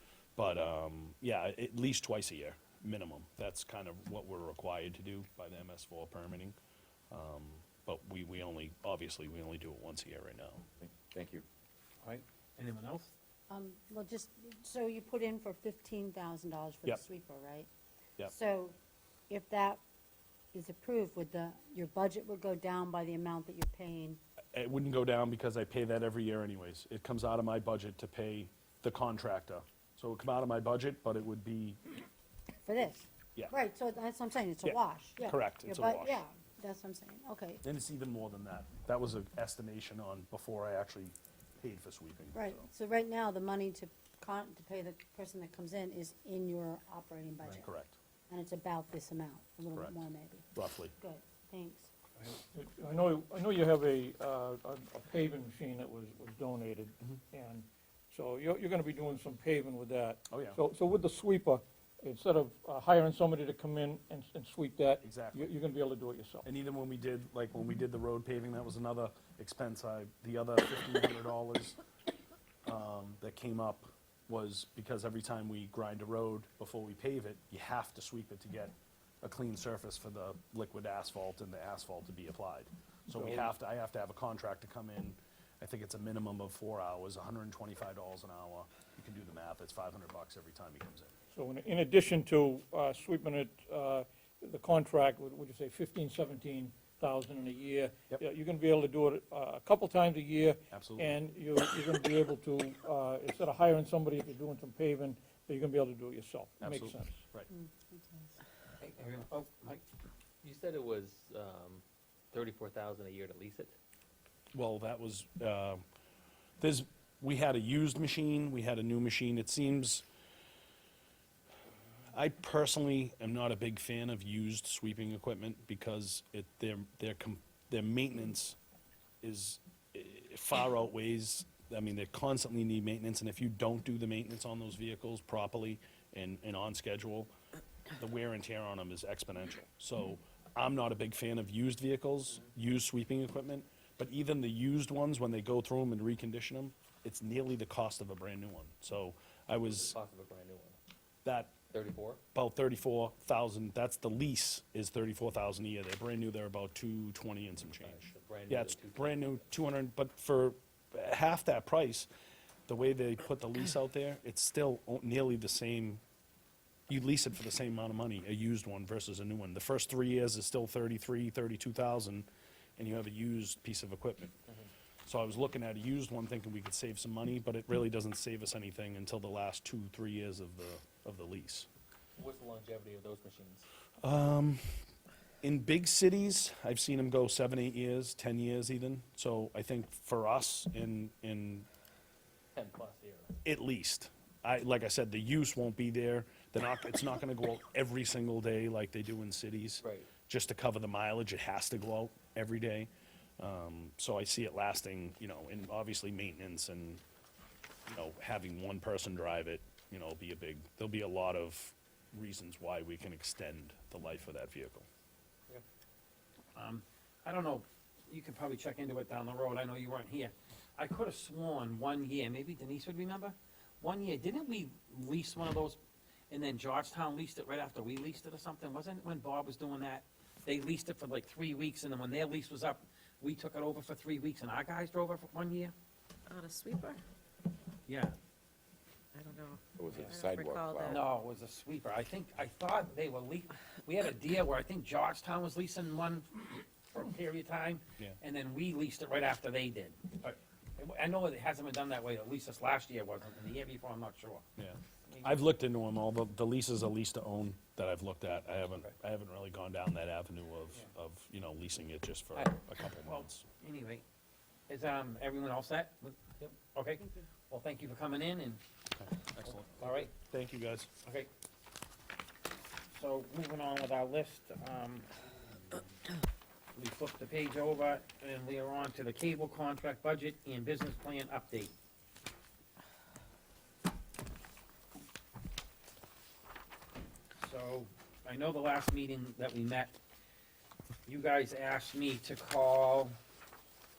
But, um, yeah, at least twice a year, minimum. That's kind of what we're required to do by the MS four permitting. Um, But we, we only, obviously, we only do it once a year right now. Thank you. All right, anyone else? Um, well, just, so you put in for fifteen thousand dollars for the Yep. sweeper, right? Yep. So if that is approved, would the, your budget would go down by the amount that you're paying? It wouldn't go down because I pay that every year anyways. It comes out of my budget to pay the contractor. So it would come out of my budget, but it would be, For this? Yeah. Right, so that's what I'm saying, it's a Yeah, wash, yeah. correct, Your it's a bu- wash. Yeah, that's what I'm saying, okay, and it's even more than that. That was an estimation on before I actually paid for sweeping. right, so. so right now, the money to con, to pay the person that comes in is in your operating budget. Correct, And it's about this amount, a little bit Correct. more maybe, roughly. good, thanks. I know, I know you have a, uh, a a paving machine that was, was donated, and so you're, you're gonna be doing some paving with that. Mm-hmm. Oh, yeah. So, so with the sweeper, instead of uh, hiring somebody to come in and, and sweep that. Exactly. You're, you're gonna be able to do it yourself. And even when we did, like, when we did the road paving, that was another expense I, the other fifteen hundred dollars um, that came up was because every time we grind a road before we pave it, you have to sweep it to get a clean surface for the liquid asphalt and the asphalt to be applied. So we have to, I have to have a contractor come in, I think it's a minimum of four hours, hundred and twenty-five dollars an hour. You can do the math, it's five hundred bucks every time he comes in. So in, in addition to uh, sweeping it, uh, the contract, would would you say fifteen, seventeen thousand in a year? Yep. Yeah, You're gonna be able to do it uh, a couple times a year. Absolutely. And you, you're gonna be able to, uh, instead of hiring somebody, if you're doing some paving, you're gonna be able to do it yourself. Makes Absolutely. sense. Right. Oh, Mike, You said it was um, thirty-four thousand a year to lease it? Well, that was, uh, there's, we had a used machine, we had a new machine. It seems, I personally am not a big fan of used sweeping equipment because it, their, their, com- their maintenance is eh, far outweighs, I mean, they constantly need maintenance, and if you don't do the maintenance on those vehicles properly and, and on schedule, the wear and tear on them is exponential. So I'm not a big fan of used vehicles, used sweeping equipment, but even the used ones, when they go through them and recondition them, it's nearly the cost of a brand-new one. So I was, Cost of a brand new one, that, thirty-four? about thirty-four thousand, that's the lease, is thirty-four thousand a year. They're brand new, they're about two twenty and some change. so brand Yeah, new, it's 220. brand new, two hundred, but for half that price, the way they put the lease out there, it's still o- nearly the same. You lease it for the same amount of money, a used one versus a new one. The first three years is still thirty-three, thirty-two thousand, and you have a used piece of equipment. Mm-hmm. So I was looking at a used one thinking we could save some money, but it really doesn't save us anything until the last two, three years of the, of the lease. What's the longevity of those machines? in big cities, I've seen them go seven, eight years, ten years even. So I think for us, in in Ten plus years. at least, I like I said, the use won't be there. They're not. It's not going to go out every single day like they do in cities. Right. Just to cover the mileage, it has to go out every day. Um, so I see it lasting, you know, and obviously maintenance and you know having one person drive it, you know, will be a big. There'll be a lot of reasons why we can extend the life of that vehicle. I don't know, you could probably check into it down the road, I know you weren't here. I could have sworn one year, maybe Denise would remember, one year, didn't we lease one of those? And then Georgetown leased it right after we leased it or something, wasn't it when Bob was doing that? They leased it for like three weeks, and then when their lease was up, we took it over for three weeks, and our guys drove it for one year? On a sweeper? Yeah. I don't know. Or was I it don't sidewalk recall plow? that. No, it was a sweeper. I think, I thought they were lea, we had a deal where I think Georgetown was leasing one for a period of time. Yeah. And then we leased it right after they did. But I know it hasn't been done that way, at least this last year wasn't, and the year before, I'm not sure. Yeah, I've looked into them all, the, the leases are lease to own that I've looked at, I haven't, I haven't really gone down that avenue of, of, you know, leasing it just for I- a couple well, months. Anyway, is, um, everyone all set? Yep. Okay, well, thank you for coming in and, Excellent, all right, thank you guys. okay. So moving on with our list, um, we flipped the page over and we are on to the cable contract budget and business plan update. So, I know the last meeting that we met, you guys asked me to call